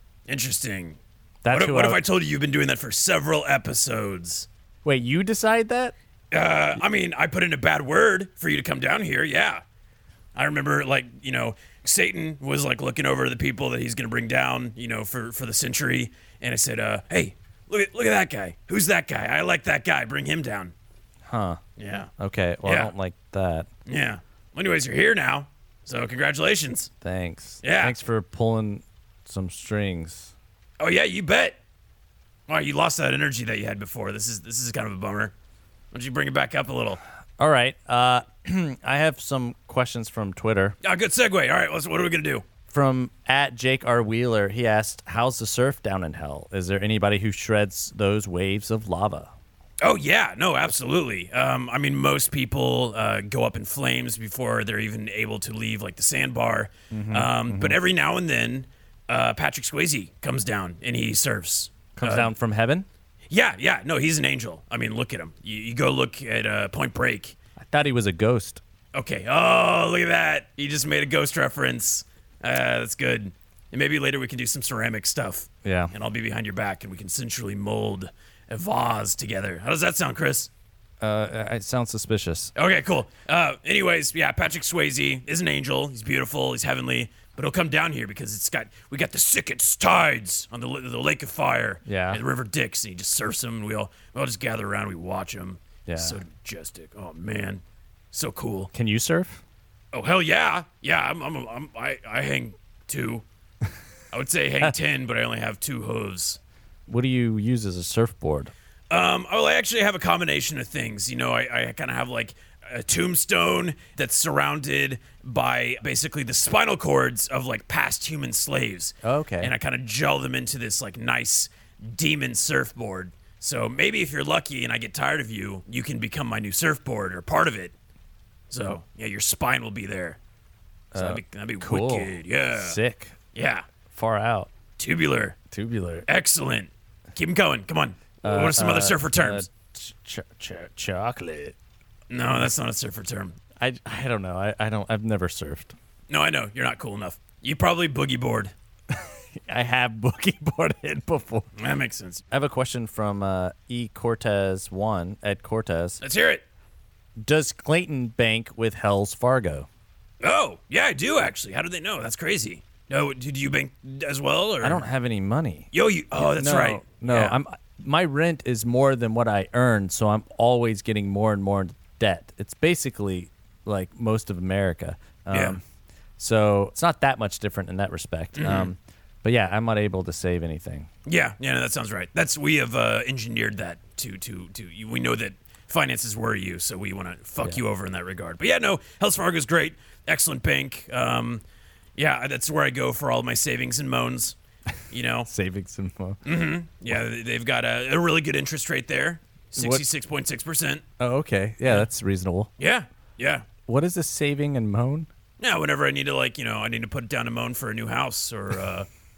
Interesting. That's What, if- who what I, if I told you you've been doing that for several episodes? Wait, you decide that? Uh, I mean, I put in a bad word for you to come down here. Yeah. I remember, like, you know, Satan was like looking over the people that he's going to bring down, you know, for, for the century. And I said, uh, hey, look at, look at that guy. Who's that guy? I like that guy. Bring him down. Huh. Yeah. Okay. Well, Yeah. I don't like that. Yeah. Well, anyways, you're here now. So, congratulations. Thanks. Yeah. Thanks for pulling some strings. Oh, yeah, you bet. Wow, you lost that energy that you had before. This is this is kind of a bummer. Why don't you bring it back up a little? All right. Uh, I have some questions from Twitter. Ah, good segue. All right, let's, what are we going to do? From at Jake R. Wheeler, he asked, How's the surf down in hell? Is there anybody who shreds those waves of lava? Oh yeah, no, absolutely. Um, I mean, most people uh, go up in flames before they're even able to leave, like the sandbar. um, But every now and then, uh, Patrick Swayze comes down and he surfs. Comes Uh, down from heaven? Yeah, yeah. No, he's an angel. I mean, look at him. You, you go look at uh, Point Break. I thought he was a ghost. Okay. Oh, look at that. He just made a ghost reference. Uh, that's good. And maybe later we can do some ceramic stuff. Yeah. And I'll be behind your back and we can sensually mold a vase together. How does that sound, Chris? Uh, it sounds suspicious. Okay, cool. Uh, anyways, yeah, Patrick Swayze is an angel. He's beautiful. He's heavenly, but he'll come down here because it's got we got the sickest tides on the li- the Lake of Fire. Yeah. and the River Dix, and he just surfs him. And we all we all just gather around. We watch him. Yeah. so majestic. Oh man, so cool. Can you surf? Oh hell yeah, yeah. I'm I'm, I'm I I hang two. I would say hang ten, but I only have two hooves. What do you use as a surfboard? Um, oh, I actually have a combination of things. You know, I, I kind of have like a tombstone that's surrounded by basically the spinal cords of like past human slaves. Oh, Okay. And I kind of gel them into this like nice demon surfboard. So maybe if you're lucky and I get tired of you, you can become my new surfboard or part of it. So yeah, your spine will be there. So that'd be, that'd be Uh, Cool. wicked. Yeah. Sick. Yeah. Far out. Tubular. Tubular. Excellent. Keep 'em going. Come on. what are some Uh, other surfer terms? ch- ch- ch- chocolate. No, that's not a surfer term. I, I don't know. I, I don't. I've never surfed. No, I know. You're not cool enough. You probably boogie board. I have boogie boarded before. That makes sense. I have a question from uh, E Cortez One Ed Cortez. Let's hear it. Does Clayton bank with Hell's Fargo? Oh, yeah, I do actually. How did they know? That's crazy. No, did you bank as well? Or? I don't have any money. Yo, you. Oh, that's no, right. No, Yeah. I'm. My rent is more than what I earn, so I'm always getting more and more in debt. It's basically like most of America. Um, Yeah. So it's not that much different in that respect. Um, but yeah, I'm not able to save anything. Yeah, yeah, no, that sounds right. That's we have uh, engineered that to to to. You, we know that finances worry you, so we want to fuck you over in that regard. But yeah, no, Hells Fargo's great, excellent bank. Um, yeah, that's where I go for all my savings and moans. You know, Saving some more. yeah, they- they've got a, a really good interest rate there, sixty-six point six percent. Oh, okay. Yeah, that's reasonable. Yeah, yeah. What is a saving and moan? Now, whenever I need to, like, you know, I need to put down a moan for a new house or uh,